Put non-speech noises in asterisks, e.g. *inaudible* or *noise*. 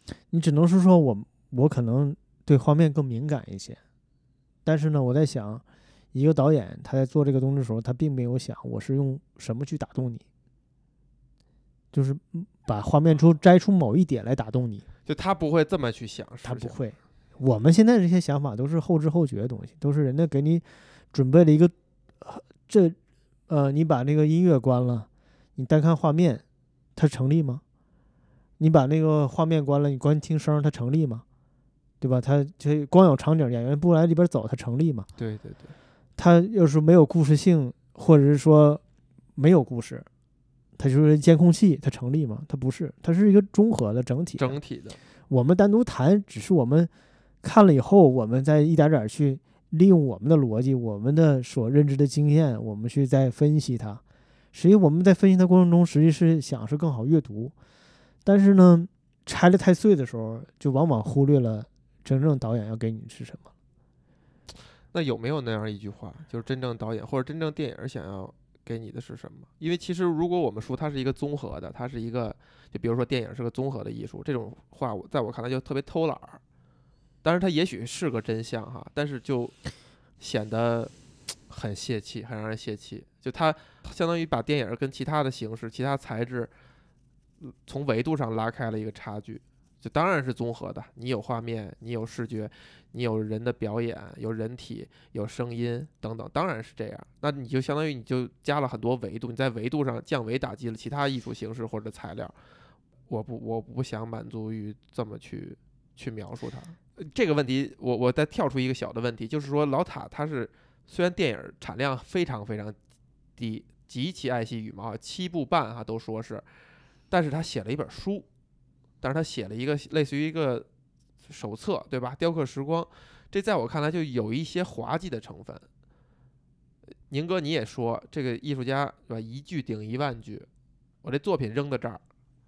你只能是说我我可能对画面更敏感一些，但是呢，我在想，一个导演他在做这个东西的时候，他并没有想我是用什么去打动你，就是嗯把画面出摘出某一点来打动你，就他不会这么去想，他不。会。我们现在这些想法都是后知后觉的东西，都是人家给你准备了一个，呃这呃，你把那个音乐关了，你单看画面，它成立吗？你把那个画面关了，你光听声儿，它成立吗？对吧？它就光有场景，演员不来里边走，它成立吗？对对对，它要是没有故事性，或者是说没有故事，它就是监控器，它成立吗？它不是，它是一个综合的整体的。整体的，我们单独谈，只是我们看了以后，我们再一点点去利用我们的逻辑、我们的所认知的经验，我们去再分析它。实际我们在分析它过程中，实际是想是更好阅读，但是呢，拆的太碎的时候，就往往忽略了真正导演要给你是什么。那有没有那样一句话，就是真正导演或者真正电影想要给你的是什么？因为其实如果我们说它是一个综合的，它是一个，就比如说电影是个综合的艺术，这种话我在我看来就特别偷懒儿。当然，它也许是个真相哈，但是就显得 *tsk* 很泄气，很让人泄气。就它相当于把电影跟其他的形式、其他材质，从维度上拉开了一个差距。就当然是综合的，你有画面，你有视觉，你有人的表演，有人体，有声音等等，当然是这样。那你就相当于你就加了很多维度，你在维度上降维打击了其他艺术形式或者材料。我不，我不想满足于这么去去描述它。这个问题，我我再跳出一个小的问题，就是说老塔他是虽然电影产量非常非常低，极其爱惜羽毛，七部半哈都说是，但是他写了一本书，但是他写了一个类似于一个手册，对吧？雕刻时光，这在我看来就有一些滑稽的成分。宁哥你也说这个艺术家对吧？一句顶一万句，我这作品扔到这儿，